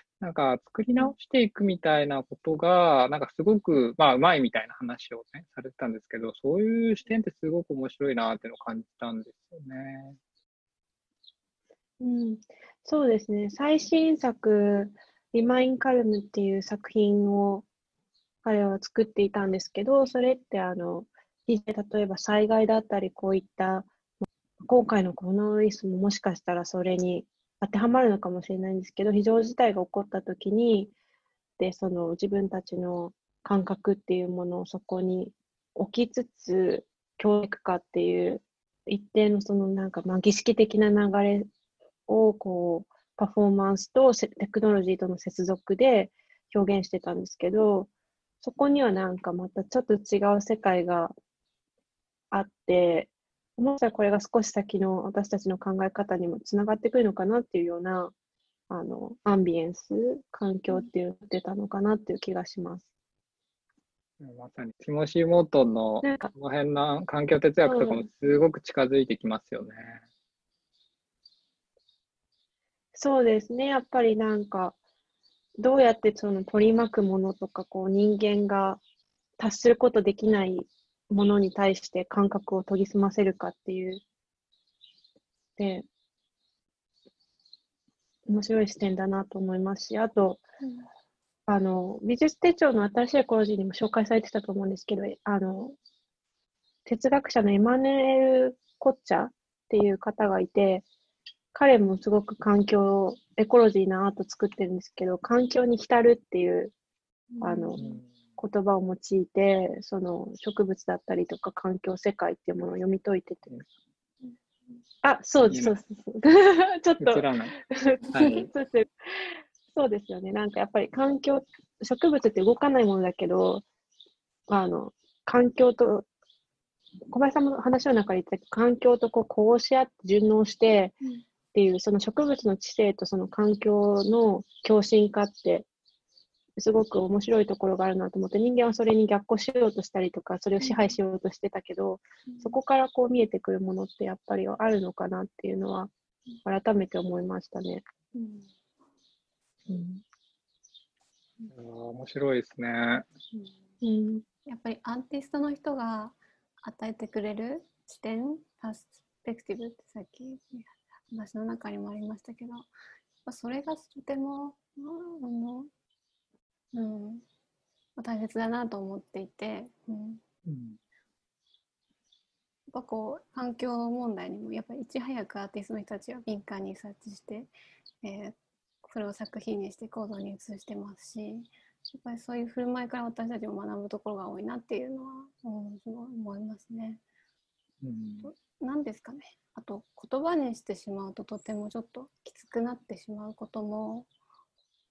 なんか作り直していくみたいなことが、なんかすごく、まあ、うまいみたいな話をね、されてたんですけど、そういう視点ってすごく面白いなっていうのを感じたんですよね。うん、そうですね。最新作、リマインカルムっていう作品を彼は作っていたんですけど、それってあの、例えば災害だったり、こういった、今回のコロナウイルスももしかしたらそれに当てはまるのかもしれないんですけど、非常事態が起こったときに、で、その自分たちの感覚っていうものをそこに置きつつ、教育化っていう一定のそのなんかまあ儀式的な流れをこうパフォーマンスとせテクノロジーとの接続で表現してたんですけど、そこにはなんかまたちょっと違う世界があって、もしかしたらこれが少し先の私たちの考え方にもつながってくるのかなっていうようなあのアンビエンス、環境っていうのが出たのかなっていう気がします。まさに、ティモシー・モートンのこの辺の環境哲学とかもすごく近づいてきますよね。そうですね。やっぱりなんか、どうやってその取り巻くものとか、こう人間が達することできないものに対して感覚を研ぎ澄ませるかっていう。で、面白い視点だなと思いますし、あと、あの、美術手帳の新しいエコロジーにも紹介されてたと思うんですけど、あの、哲学者のエマヌエル・コッチャっていう方がいて、彼もすごく環境、エコロジーなアート作ってるんですけど、環境に浸るっていう、あの、うん言葉を用いて、その植物だったりとか環境世界っていうものを読み解いてて。あ、そうです、そうです。そう。ですちょっと。そうです。よね。なんかやっぱり環境、植物って動かないものだけど、あの、環境と、小林さんも話の中で言ってたけど、環境とこうこうし合って順応してっていう、その植物の知性とその環境の共振化って、すごく面白いところがあるなと思って、人間はそれに逆行しようとしたりとか、それを支配しようとしてたけど、そこからこう見えてくるものってやっぱりあるのかなっていうのは、改めて思いましたね。れは面白いですね。うん。やっぱりアーティストの人が与えてくれる視点、パスペクティブってさっき話の中にもありましたけど、それがとても、あのうん、大切だなと思っていて、うん、やうん。っぱこう環境問題にもやっぱりいち早くアーティストの人たちは敏感に察知して、えーそれを作品にして行動に移してますしやっぱりそういう振る舞いから私たちも学ぶところが多いなっていうのは、うん、すごい思いますね。うん何ですかね。あと言葉にしてしまうととてもちょっときつくなってしまうことも